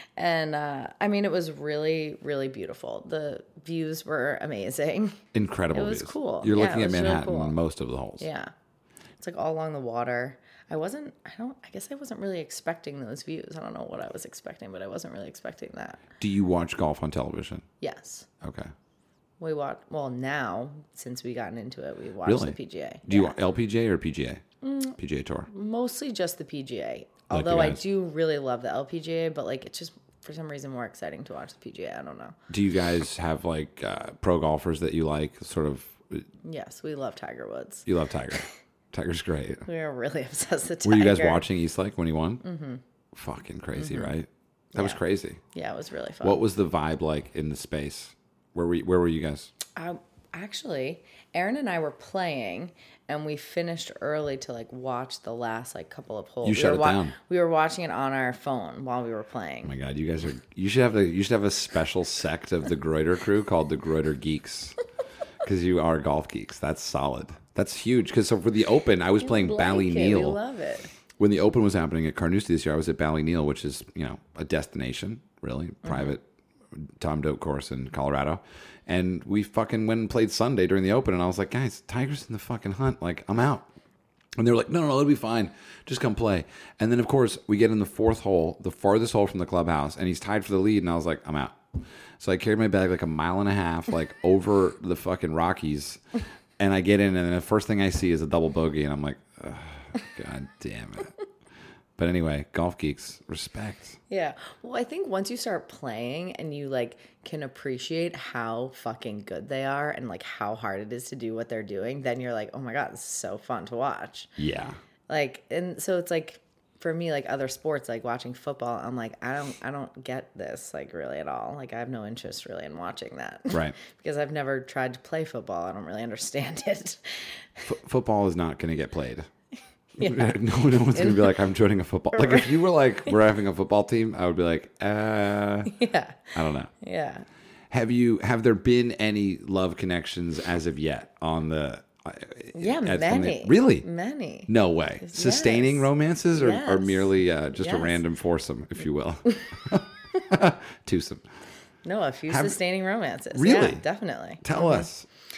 And uh, I mean, it was really, really beautiful. The views were amazing. Incredible. It was views. cool. You're Yeah, looking it at was really Manhattan cool. on most of the holes. Yeah, it's like all along the water. I wasn't. I don't. I guess I wasn't really expecting those views. I don't know what I was expecting, but I wasn't really expecting that. Do you watch golf on television? Yes, Okay. we watch. Well, now since we gotten into it, we watched Really? the PGA. Do you want LPGA or PGA? Mm. PGA Tour. mostly just the PGA. Although I guys. do really love the LPGA, but like it's just for some reason more exciting to watch the PGA. I don't know. Do you guys have like uh, pro golfers that you like? Sort of, Yes, we love Tiger Woods. you love Tiger. Tiger's great. We are really obsessed with Were Tiger. you guys watching East Lake when he won? Mm-hmm. Fucking crazy, right? That was crazy. Mm-hmm. Yeah, it was really fun. What was the vibe like in the space? Where were you, where were you guys? I, actually, Aaron and I were playing, and we finished early to like watch the last like couple of holes. You we shut were it down. We were watching it on our phone while we were playing. Oh my god, you guys are you should have a you should have a special sect of the Greuter crew called the Greuter Geeks. Cuz you are golf geeks. That's solid. That's huge cuz so for the Open, I was playing Like it, Ballyneal. We love it. when the Open was happening at Carnoustie this year, I was at Ballyneal, which is you know a destination, really private Tom Dope course in Colorado, and we fucking went and played Sunday during the Open, and I was like, guys, Tiger's in the fucking hunt, like I'm out. And they were like, no, no, no, it'll be fine. Just come play. And then, of course, we get in the fourth hole, the farthest hole from the clubhouse, and he's tied for the lead. And I was like, I'm out. So I carried my bag like a mile and a half, like over the fucking Rockies. And I get in, and the first thing I see is a double bogey. And I'm like, "Ugh, God damn it. But anyway, golf geeks, respect. Yeah. Well, I think once you start playing and you like can appreciate how fucking good they are and like how hard it is to do what they're doing, then you're like, oh my God, this is so fun to watch. Yeah. Like, and so it's like, for me, like other sports, like watching football, I'm like, I don't, I don't get this, like really at all. Like, I have no interest really in watching that, Right. because I've never tried to play football. I don't really understand it. F- football is not going to get played. no, no one's going to be like, I'm joining a football. Like, if you were like, we're having a football team, I would be like, uh, yeah, I don't know. yeah. Have you have there been any love connections as of yet on the? Yeah, at- from the- many. really? Many. No way. Sustaining Yes. romances or, or Yes. merely uh, just a Yes. random foursome, if you will, twosome. No, a few Have- sustaining romances. Really? Yeah, definitely. Tell us.